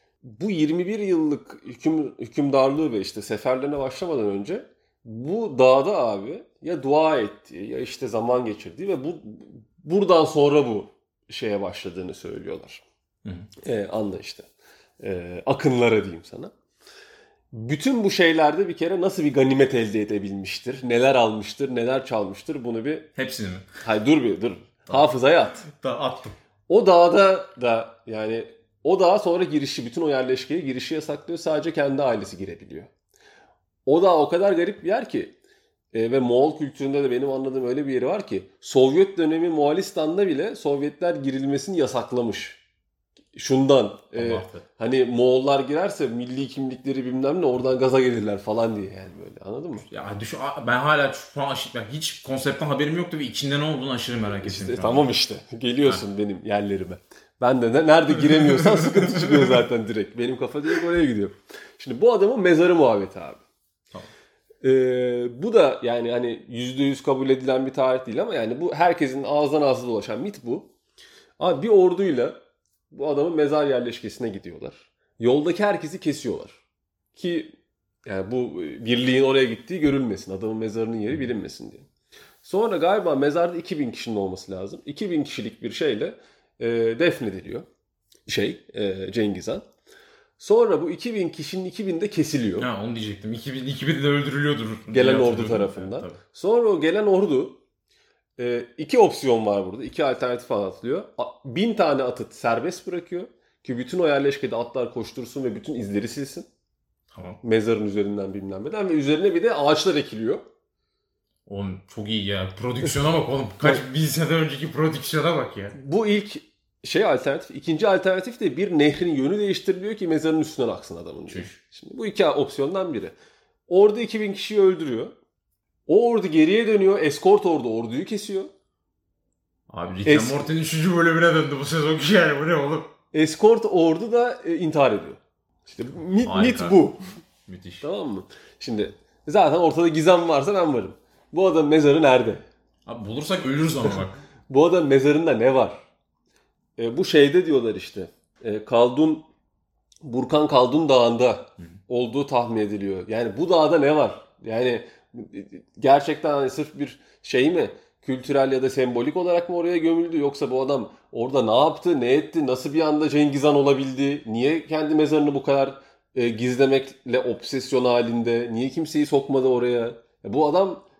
Bu 21 yıllık hüküm, hükümdarlığı ve işte seferlerine başlamadan önce bu dağda abi ya dua ettiği ya işte zaman geçirdiği ve bu buradan sonra bu şeye başladığını söylüyorlar. Hı E, anla işte. E, akınlara diyeyim sana. Bütün bu şeylerde bir kere nasıl bir ganimet elde edebilmiştir? Neler almıştır, neler çalmıştır? Bunu bir Hepsini mi? Hayır dur bir dur. Hafızaya at. Da attım. O dağda da yani o dağa sonra girişi bütün o yerleşkeye girişi yasaklıyor. Sadece kendi ailesi girebiliyor. O dağ o kadar garip bir yer ki e, ve Moğol kültüründe de benim anladığım öyle bir yeri var ki Sovyet dönemi Moğolistan'da bile Sovyetler girilmesini yasaklamış. Şundan e, Allah affet. hani Moğollar girerse milli kimlikleri bilmem ne oradan gaza gelirler falan diye yani böyle anladın mı? Ya düşün a- ben hala şu an aşı- ben hiç konseptten haberim yoktu ve içinde ne olduğunu aşırı merak İşte ettim. şu an. tamam işte. Geliyorsun benim yerlerime. Ben de ne- nerede giremiyorsan sıkıntı çıkıyor zaten direkt. Benim kafa direkt oraya gidiyor. Şimdi bu adamın mezarı muhabbeti abi. Tamam. Ee, bu da yani hani yüzde yüz kabul edilen bir tarih değil ama yani bu herkesin ağızdan ağza dolaşan mit bu. Abi bir orduyla bu adamın mezar yerleşkesine gidiyorlar. Yoldaki herkesi kesiyorlar. Ki yani bu e, birliğin oraya gittiği görülmesin. Adamın mezarının yeri bilinmesin diye. Sonra galiba mezarda 2000 kişinin olması lazım. 2000 kişilik bir şeyle e, defnediliyor. Şey e, Cengiz Han. Sonra bu 2000 kişinin 2000 de kesiliyor. Ha, onu diyecektim. 2000, 2000'de öldürülüyordur. Gelen diye ordu hatırlıyorum. tarafından. Evet, tabii. Sonra o gelen ordu e, iki opsiyon var burada. iki alternatif anlatılıyor. A- Bin tane atı serbest bırakıyor. Ki bütün o yerleşkede atlar koştursun ve bütün izleri silsin. Tamam. Mezarın üzerinden bilmem neden. Ve üzerine bir de ağaçlar ekiliyor. Oğlum çok iyi ya. Prodüksiyona bak oğlum. Kaç bin sene önceki prodüksiyona bak ya. Bu ilk şey alternatif. ikinci alternatif de bir nehrin yönü değiştiriliyor ki mezarın üstünden aksın adamın. diye. Çüş. Şimdi bu iki opsiyondan biri. Ordu 2000 kişiyi öldürüyor. O ordu geriye dönüyor. Eskort ordu orduyu kesiyor. Abi Rick and Eski- Morty'nin 3. bölümüne döndü bu sezon ki yani bu ne oğlum? Eskort ordu da e, intihar ediyor. İşte mit, mit Harika. bu. Müthiş. Tamam mı? Şimdi zaten ortada gizem varsa ben varım. Bu adam mezarı nerede? Abi bulursak ölürüz ama bak. Bu adam mezarında ne var? E, bu şeyde diyorlar işte. E, Kaldun Burkan Kaldun Dağı'nda olduğu tahmin ediliyor. Yani bu dağda ne var? Yani e, gerçekten hani sırf bir şey mi? Kültürel ya da sembolik olarak mı oraya gömüldü? Yoksa bu adam orada ne yaptı, ne etti, nasıl bir anda Cengiz Han olabildi? Niye kendi mezarını bu kadar e, gizlemekle obsesyon halinde? Niye kimseyi sokmadı oraya? E, bu adam